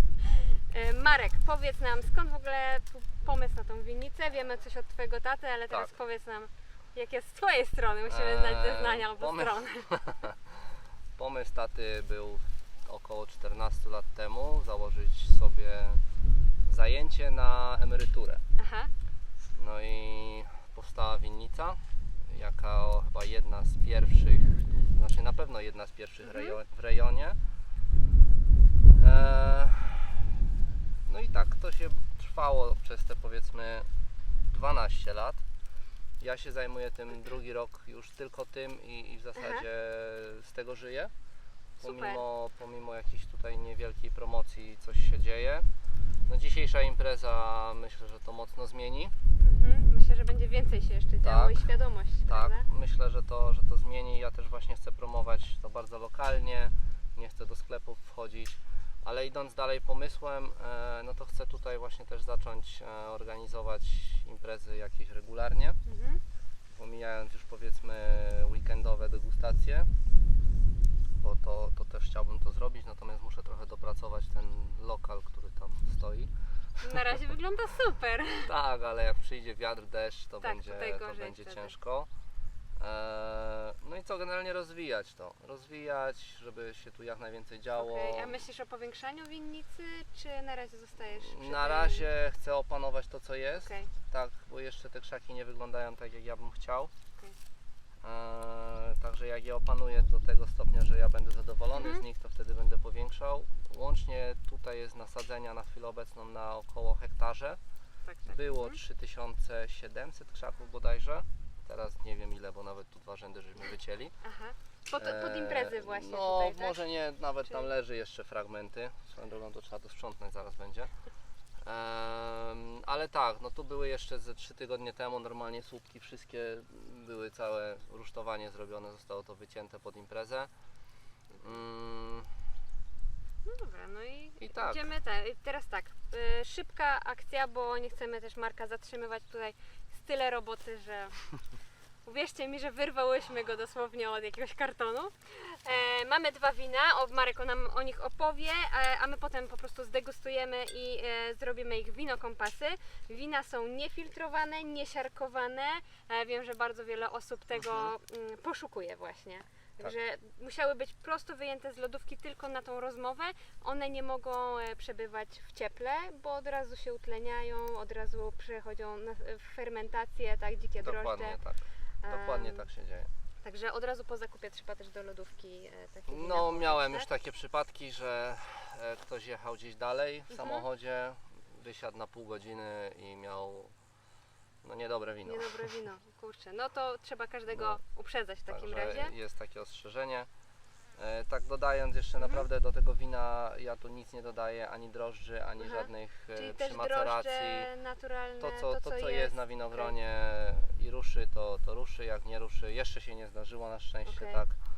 E, Marek, powiedz nam, skąd w ogóle pomysł na tą winnicę? Wiemy coś od Twojego taty, ale teraz Tak. powiedz nam, jak jest z Twojej strony. Musimy znać Eee, zeznania obu pomysł- stron. Pomysł taty był około 14 lat temu założyć sobie zajęcie na emeryturę. Aha, No i winnica, jaka chyba jedna z pierwszych, znaczy na pewno jedna z pierwszych Mhm. w rejonie. E, no i tak to się trwało przez te powiedzmy 12 lat. Ja się zajmuję tym drugi rok już tylko tym i, i w zasadzie z tego żyję. Super. Pomimo, pomimo jakiejś tutaj niewielkiej promocji coś się dzieje. No dzisiejsza impreza myślę, że to mocno zmieni. mhm. Myślę, że będzie więcej się jeszcze działo Tak. i świadomość, Tak, prawda? myślę, że to, że to zmieni. Ja też właśnie chcę promować to bardzo lokalnie, nie chcę do sklepów wchodzić, ale idąc dalej pomysłem, e, no to chcę tutaj właśnie też zacząć e, organizować imprezy jakieś regularnie, Mhm. pomijając już powiedzmy weekendowe degustacje, bo to, to też chciałbym to zrobić, natomiast muszę trochę dopracować ten lokal, który tam stoi. Na razie wygląda super. Tak, ale jak przyjdzie wiatr, deszcz, to Tak, będzie, tutaj to gorzej będzie wtedy. ciężko. Eee, no i co, generalnie rozwijać to. Rozwijać, żeby się tu jak najwięcej działo. Okej, A myślisz o powiększaniu winnicy, czy na razie zostajesz przy Na tym? razie chcę opanować to, co jest. Okej, Tak, bo jeszcze te krzaki nie wyglądają tak, jak ja bym chciał. Także jak je opanuję do tego stopnia, że ja będę zadowolony Mhm. z nich, to wtedy będę powiększał. Łącznie tutaj jest nasadzenia na chwilę obecną na około hektarze. Tak, tak. Było Mhm. 3700 krzaków bodajże. Teraz nie wiem ile, bo nawet tu dwa rzędy żeśmy wycięli. Aha. Pod, pod Eee, imprezy właśnie No, tutaj, tak? może nie, nawet tam Czyli- leży jeszcze fragmenty. Swoją drogą to trzeba to sprzątnąć, zaraz będzie. Ale tak, no tu były jeszcze ze 3 tygodnie temu normalnie słupki wszystkie były całe rusztowanie zrobione, zostało to wycięte pod imprezę. Mm, No dobra, no i, I tak. idziemy te, teraz tak, y, szybka akcja, bo nie chcemy też Marka zatrzymywać tutaj. Jest tyle roboty, że Uwierzcie mi, że wyrwałyśmy go dosłownie od jakiegoś kartonu. E, mamy dwa wina, o, Marek o nam o nich opowie, e, a my potem po prostu zdegustujemy i e, zrobimy ich wino kompasy. Wina są niefiltrowane, niesiarkowane. E, wiem, że bardzo wiele osób tego mm, poszukuje właśnie. Także musiały być prosto wyjęte z lodówki tylko na tą rozmowę. One nie mogą e, przebywać w cieple, bo od razu się utleniają, od razu przechodzą na, w fermentację, tak, dzikie Dokładnie drożdże. tak. Dokładnie tak się dzieje. Także od razu po zakupie trzeba też do lodówki e, takie wina No włożyć, miałem tak? już takie przypadki, że e, ktoś jechał gdzieś dalej w Mhm. samochodzie, wysiadł na pół godziny i miał no niedobre wino. Niedobre wino, kurczę. No to trzeba każdego No. uprzedzać w takim Także razie. jest takie ostrzeżenie. E, tak dodając jeszcze Mhm. naprawdę do tego wina ja tu nic nie dodaję, ani drożdży, ani Aha. żadnych e, Czyli przy maceracji. naturalne, To co, to, co jest. jest na winogronie i ruszy, to, to ruszy, jak nie ruszy. Jeszcze się nie zdarzyło na szczęście, Okej. tak.